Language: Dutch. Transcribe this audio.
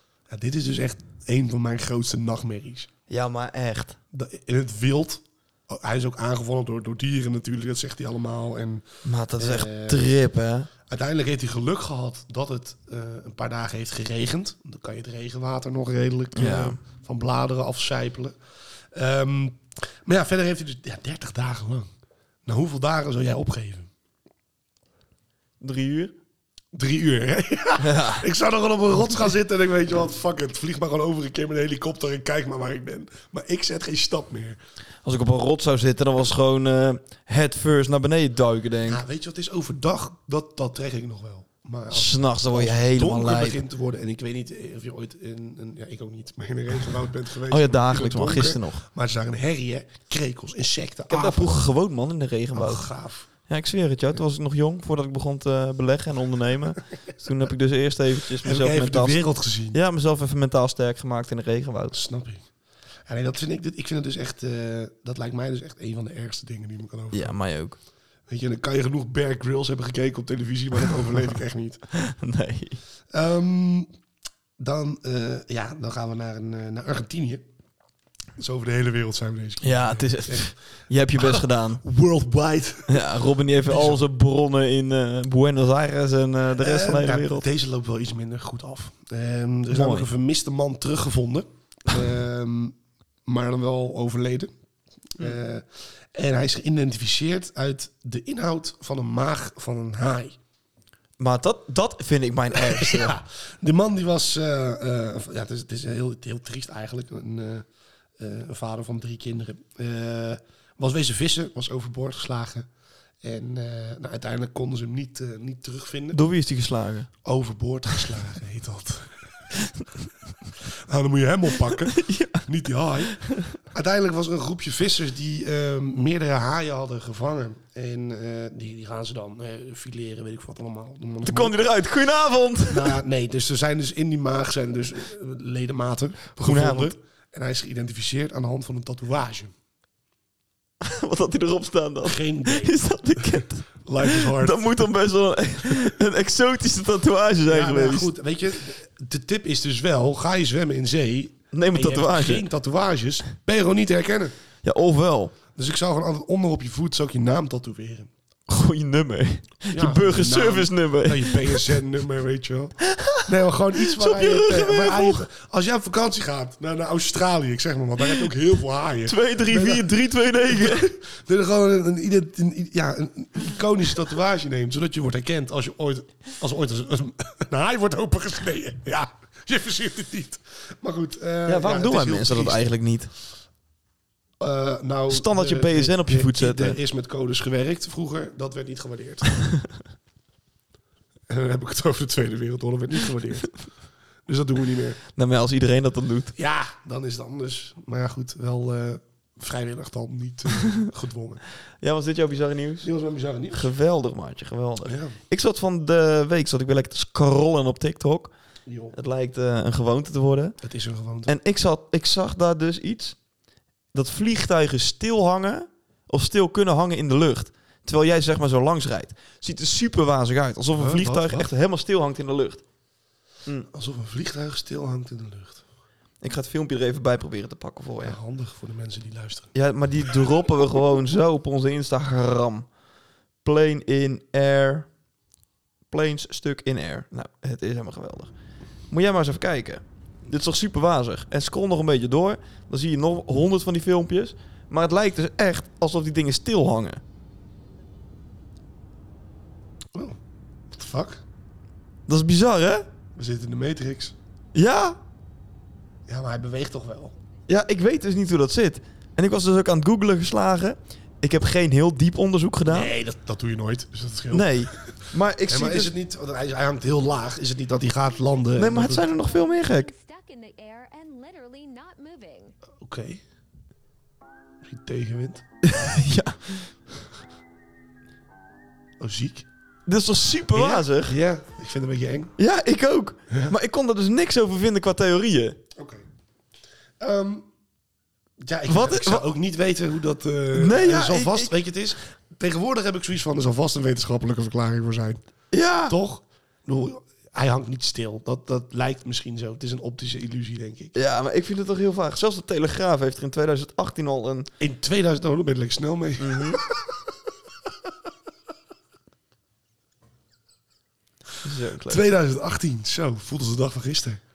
Ja, dit is dus echt een van mijn grootste nachtmerries. Ja, maar echt. Dat- In het wild. Oh, Hij is ook aangevallen door, door dieren natuurlijk, dat zegt hij allemaal. En Maar dat is echt Eh. trip, hè. uiteindelijk heeft hij geluk gehad dat het eh, een paar dagen heeft geregend. Dan kan je het regenwater nog redelijk eh, Ja. van bladeren afcijpelen. Ehm, maar ja, verder heeft hij dus ja, 30 dagen lang. Nou, hoeveel dagen zou jij opgeven? Drie uur? Drie uur, hè? Ja. Ik zou nog wel op een rots gaan zitten en ik weet je wat, fuck het. Vlieg maar gewoon over een keer met een helikopter en kijk maar waar ik ben. Maar ik zet geen stap meer. Als ik op een rot zou zitten, dan was het gewoon eh head first naar beneden duiken, denk ik. Ja, weet je wat het is? Overdag, dat, dat trek ik nog wel. Maar als het S'nachts, dan word je helemaal donker lijp. begint te worden... en ik weet niet of je ooit in... een- ja, ik ook niet, maar in een regenwoud bent geweest. Oh ja, Het dagelijks man, donker, gisteren nog. Maar ze zagen een herrie, hè? Krekels, insecten, Ik heb daar apen. vroeger gewoond, man, in de Oh, regenwoud. gaaf. Ja, ik zweer het, jou. Toen was ik nog jong, voordat ik begon te eh, beleggen en ondernemen. Dus toen heb ik dus eerst eventjes Heb ik mezelf even de mentaal... wereld gezien. Ja, mezelf even mentaal sterk gemaakt in de regenwoud. Snap ik. Ja, nee, dat vind ik, ik vind het dus echt... eh, dat lijkt mij dus echt een van de ergste dingen die me kan overkomen. Ja, mij ook. Weet je, dan kan je genoeg Bear Grylls hebben gekeken op televisie... maar dat overleef ik echt niet. Nee. Ehm, dan, eh, ja, dan gaan we naar, een, eh, naar Argentinië. Dus over de hele wereld zijn we deze keer. Ja, het is echt... Je hebt je best gedaan. Worldwide. Ja, Robin die heeft al zijn bronnen in eh, Buenos Aires en eh, de rest van de Eh, hele nou, wereld. Deze loopt wel iets minder goed af. Ehm, er is namelijk een vermiste man teruggevonden. Ehm, maar dan wel overleden. Eh, en hij is geïdentificeerd uit de inhoud van een maag van een haai. Maar dat, dat vind ik mijn ergste. Ja, de man die was... eh, eh, ja, het is, het is heel, heel triest eigenlijk. Een, eh, eh, een vader van drie kinderen. Eh, was wezen vissen, was overboord geslagen. En eh, nou, uiteindelijk konden ze hem niet, eh, niet terugvinden. Door wie is die geslagen? Overboord geslagen heet dat. nou, dan moet je hem oppakken. Niet die haai. Uiteindelijk was er een groepje vissers die eh, meerdere haaien hadden gevangen. En eh, die, die gaan ze dan eh, fileren, weet ik wat allemaal. Noem maar Toen nog kwam hij eruit. Goedenavond! nou, nee, dus er zijn dus in die maag zijn dus eh, ledematen Goedenavond. gevonden. En hij is geïdentificeerd aan de hand van een tatoeage. Wat had hij erop staan dan? Geen idee. Is dat bekend? Life is hard. Dat moet dan best wel een, een exotische tatoeage zijn Ja, maar geweest. goed, weet je, de tip is dus wel, ga je zwemmen in zee... Neem een en je hebt tatoeage. geen tatoeages, ben je gewoon niet te herkennen. Ja, ofwel. Dus ik zou gewoon altijd onder op je voet zou ik je naam tatoeëren. Gewoon je nummer. Ja, je burgerservice nummer. Nou, je PSN-nummer, weet je wel. Nee, maar gewoon iets Zo op waar je je... rug waar je- als jij op vakantie gaat naar, naar Australië, ik zeg maar wat, daar heb je ook heel veel haaien. 2, 3, 4, 3, 2, 9. Dat je gewoon een, een, ident- een- ja, een iconische tatoeage neemt, zodat je wordt herkend als je ooit als er ooit een, een haai wordt opengesneden. Ja, je verzint het niet. Maar goed. eh, Ja, waarom het doen is wij heel mensen dat triest. eigenlijk niet? Eh, nou, Standaard je de- PSN op je de- voet zetten. Er is met codes gewerkt vroeger, dat werd niet gewaardeerd. en dan heb ik het over de Tweede Wereldoorlog, werd niet gewaardeerd. dus dat doen we niet meer. Nou, maar als iedereen dat dan doet. Ja, dan is het anders. Maar ja, goed, wel eh, vrijwillig dan, niet eh, gedwongen. Ja, was dit jouw bizarre nieuws? Die was mijn bizarre nieuws. Geweldig, maatje, geweldig. Ja, Ik zat van de week, zat ik weer lekker te scrollen op TikTok. joh. Het lijkt eh, een gewoonte te worden. Dat is een gewoonte. En ik, zat, ik zag daar dus iets. Dat vliegtuigen stil hangen of stil kunnen hangen in de lucht. Terwijl jij zeg maar zo langs rijdt. Ziet er super wazig uit. Alsof een Huh? vliegtuig Wat? Wat? echt helemaal stil hangt in de lucht. Alsof een vliegtuig stilhangt in de lucht. Ik ga het filmpje er even bij proberen te pakken voor je. Ja, handig voor de mensen die luisteren. Ja, maar die droppen we gewoon zo op onze Instagram. Plane in air. Planes stuk in air. Nou, het is helemaal geweldig. Moet jij maar eens even kijken. Dit is toch super wazig. En scroll nog een beetje door. Dan zie je nog honderd van die filmpjes. Maar het lijkt dus echt alsof die dingen stil hangen. Oh, what the fuck? Dat is bizar, hè? We zitten in de Matrix. Ja? Ja, maar hij beweegt toch wel? Ja, ik weet dus niet hoe dat zit. En ik was dus ook aan het googlen geslagen. Ik heb geen heel diep onderzoek gedaan. Nee, dat, dat doe je nooit. Dus dat scheelt. Nee. Maar ik Ja, zie maar dus... is het niet, want hij, hij hangt heel laag. Is het niet dat hij gaat landen? Nee, maar en dat het zijn er nog veel meer gek. stuck in the air and literally not moving. Oké. Misschien tegenwind. Ja. Oh, ziek. Dit is toch super wazig? Ja, ik vind het een beetje eng. Ja, ik ook. Maar ik kon er dus niks over vinden qua theorieën. Oké. Ehm, ja, ik, Wat- ik zou wat- ook niet weten hoe dat... eh Nee, ja, er zal ik- vast, ik- weet je het is? Tegenwoordig heb ik zoiets van, er zal vast een wetenschappelijke verklaring voor zijn. Ja. Toch? Ik bedoel, hij hangt niet stil. Dat, dat lijkt misschien zo. Het is een optische illusie, denk ik. Ja, maar ik vind het toch heel vaag. Zelfs de Telegraaf heeft er in 2018 al een... In 2000... Oh, daar ben ik lekker snel mee. Zo klein. 2018. Zo, voelt als de dag van gisteren.